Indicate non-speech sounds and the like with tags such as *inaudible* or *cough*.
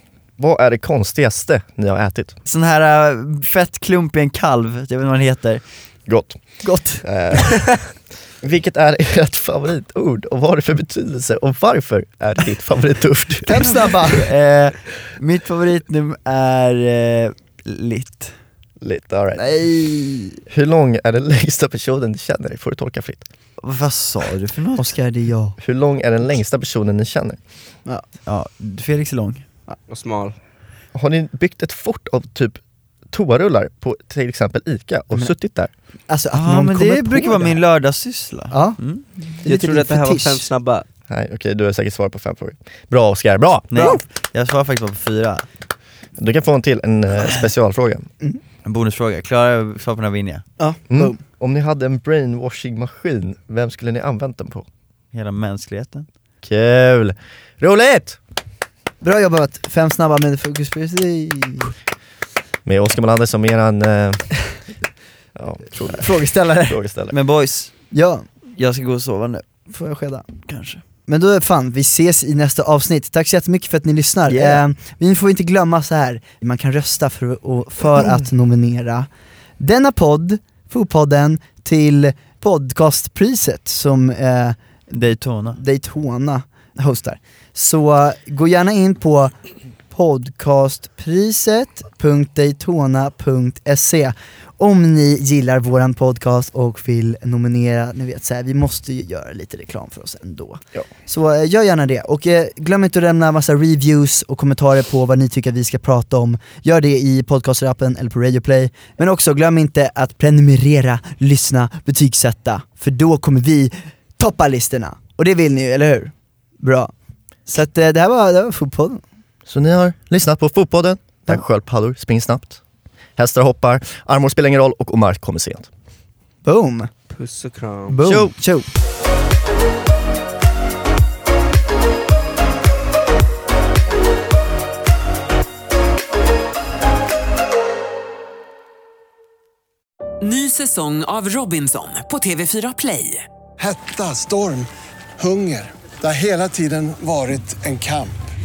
Vad är det konstigaste ni har ätit? Sån här äh, fett klump i en kalv, jag vet inte vad den heter. Gott. Gott. Eh, vilket är ert favoritord och vad har det för betydelse och varför är det ditt favoritord? *laughs* Fem snabba. eh, mitt favoritnummer är eh, Litt. Lite, all right. Nej. Hur lång är den längsta personen ni känner? Det får du tolka fritt. Vad sa du för något? Oskar, det är jag. Hur lång är den längsta personen ni känner? Ja, Felix är lång. Och smal. Har ni byggt ett fort av typ toarullar på till exempel ICA och suttit där? Alltså att Ja någon men kommer det på brukar vara det. min lördagssyssla. Ja, Mm. det är Jag lite trodde att det här var fetisch. fem snabba. Nej okej, du har säkert svar på fem frågor. Bra Oskar, bra! Nej, jag svarar faktiskt bara på fyra. Du kan få en till, en eh, specialfråga. En bonusfråga, klarar jag svar på den här vinner jag. Ja, Mm. boom. Om ni hade en brainwashing-maskin, vem skulle ni använt den på? Hela mänskligheten. Kul! Roligt! Bra jobbat, fem snabba med fokus på dig. Med Oskar Melander som eran... Eh, *laughs* ja, fråga- Frågeställare. frågeställare. Men boys, Ja, jag ska gå och sova nu, får jag skeda? kanske. Men då är fan, vi ses i nästa avsnitt. Tack så jättemycket för att ni lyssnar. Yeah. Eh, vi får inte glömma så här. man kan rösta för, och, för att nominera denna podd, Fotpodden, till podcastpriset som eh, Daytona. Daytona hostar. Så eh, gå gärna in på podcastpriset.daytona.se om ni gillar våran podcast och vill nominera, ni vet så här, vi måste ju göra lite reklam för oss ändå. Ja. Så eh, gör gärna det, och eh, glöm inte att lämna massa reviews och kommentarer på vad ni tycker att vi ska prata om. Gör det i podcastrappen eller på Radioplay. Men också glöm inte att prenumerera, lyssna, betygsätta, för då kommer vi toppa listorna. Och det vill ni ju, eller hur? Bra. Så att, eh, det här var, det här var fotboll. Så ni har lyssnat på Fotpodden, där Ja. sköldpaddor springer snabbt, hästar hoppar, armor spelar ingen roll och Omar kommer sent. Boom! Puss och kram. Boom! Tjo. Tjo. Ny säsong av Robinson på TV4 Play. Hetta, storm, hunger. Det har hela tiden varit en kamp.